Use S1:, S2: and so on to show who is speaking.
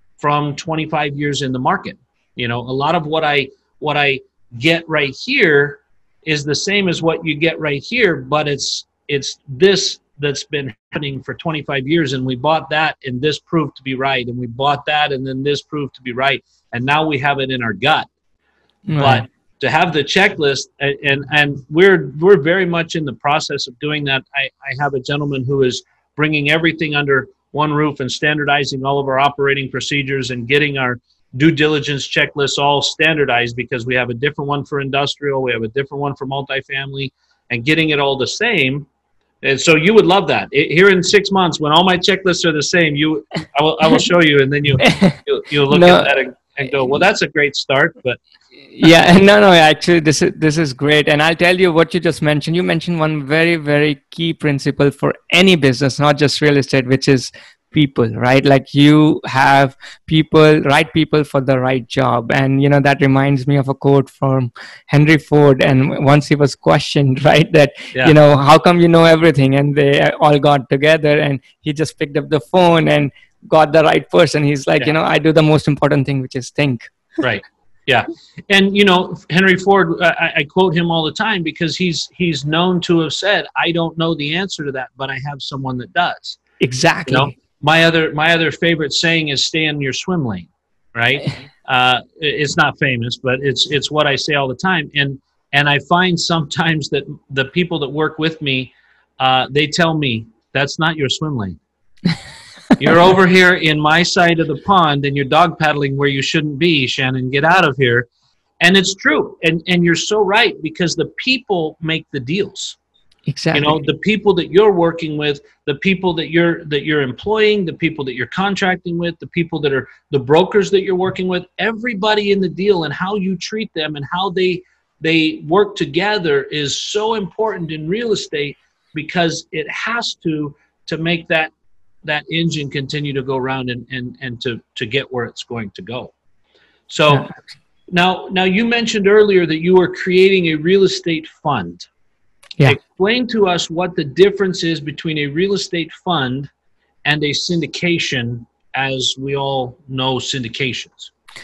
S1: from 25 years in the market. You know, a lot of what I what I get right here is the same as what you get right here, but it's it's this that's been happening for 25 years and we bought that and this proved to be right and we bought that and then this proved to be right and now we have it in our gut right. but to have the checklist and, and and we're we're very much in the process of doing that I, I have a gentleman who is bringing everything under one roof and standardizing all of our operating procedures and getting our due diligence checklists all standardized because we have a different one for industrial, we have a different one for multifamily, and getting it all the same. And so you would love that. It, here in six months, when all my checklists are the same, you, I will, I will show you, and then you, you, you look no. at that and, and go, well, that's a great start, but
S2: yeah no no actually this is this is great and i'll tell you what you just mentioned you mentioned one very very key principle for any business not just real estate which is people right? Like you have people right people for the right job. And you know that reminds me of a quote from henry ford. And once he was questioned right that yeah. you know how come you know everything? And they all got together and he just picked up the phone and got the right person. He's like yeah. you know i do the most important thing which is think.
S1: Right. Yeah. And you know henry ford I, I, quote him all the time because he's he's known to have said i don't know the answer to that but i have someone that does.
S2: Exactly. You know?
S1: My other my other favorite saying is stay in your swim lane right? Uh, it's not famous but it's it's what i say all the time. And and i find sometimes that the people that work with me uh, they tell me that's not your swim lane. You're over here in my side of the pond and you're dog paddling where you shouldn't be shannon. Get out of here. And it's true. And and you're so right because the people make the deals
S2: Exactly.
S1: You know, the people that you're working with, the people that you're that you're employing, the people that you're contracting with, the people that are the brokers that you're working with, everybody in the deal and how you treat them and how they they work together is so important in real estate because it has to to make that that engine continue to go around and and, and to to get where it's going to go. So now now you mentioned earlier that you were creating a real estate fund. Yeah. Explain to us what the difference is between a real estate fund and a syndication, as we all know syndications.